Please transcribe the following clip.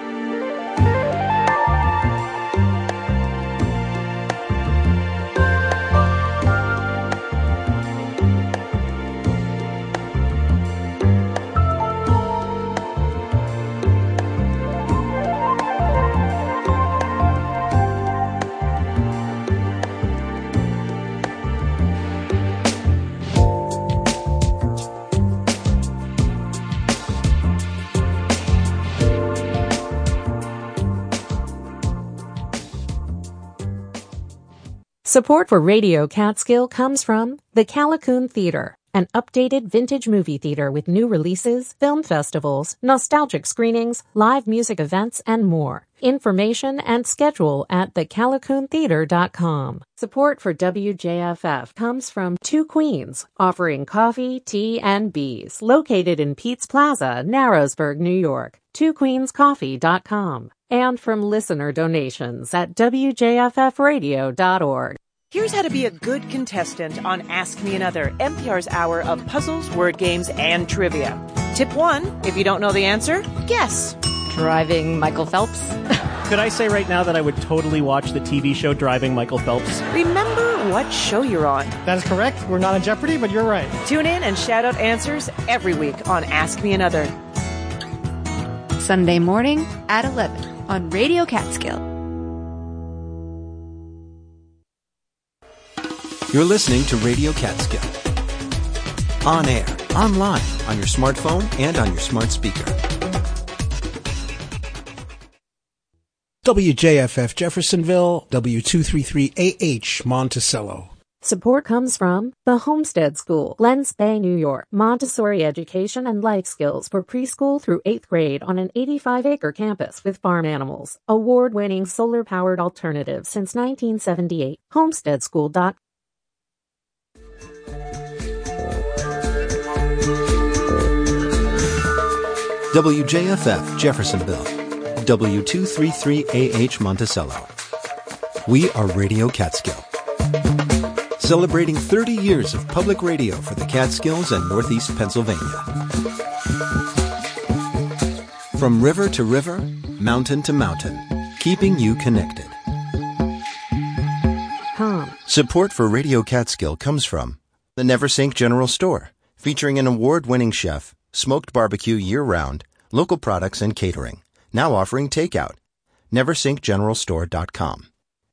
Support for Radio Catskill comes from the Callicoon Theater, an updated vintage movie theater with new releases, film festivals, nostalgic screenings, live music events, and more. Information and schedule at thecalicoontheater.com. Support for WJFF comes from Two Queens, offering coffee, tea, and bees, located in Pete's Plaza, Narrowsburg, New York. TwoQueensCoffee.com. And from listener donations at WJFFradio.org. Here's how to be a good contestant on Ask Me Another, NPR's hour of puzzles, word games, and trivia. Tip one if you don't know the answer, guess. Driving Michael Phelps. Could I say right now that I would totally watch the TV show Driving Michael Phelps? Remember what show you're on. That is correct. We're not on Jeopardy, but you're right. Tune in and shout out answers every week on Ask Me Another. Sunday morning at 11 on Radio Catskill. You're listening to Radio Catskill. On air, online, on your smartphone, and on your smart speaker. WJFF Jeffersonville, W233AH Monticello. Support comes from the Homestead School, Glen Spey, New York. Montessori education and life skills for preschool through eighth grade on an 85 acre campus with farm animals. Award winning solar powered alternative since 1978. Homesteadschool.com. WJFF Jeffersonville, W233AH Monticello. We are Radio Catskill. celebrating 30 years of public radio for the Catskills and Northeast Pennsylvania. From river to river, mountain to mountain, keeping you connected. Com. Support for Radio Catskill comes from the Neversink General Store, featuring an award-winning chef, smoked barbecue year-round, local products and catering. Now offering takeout. NeversinkGeneralStore.com.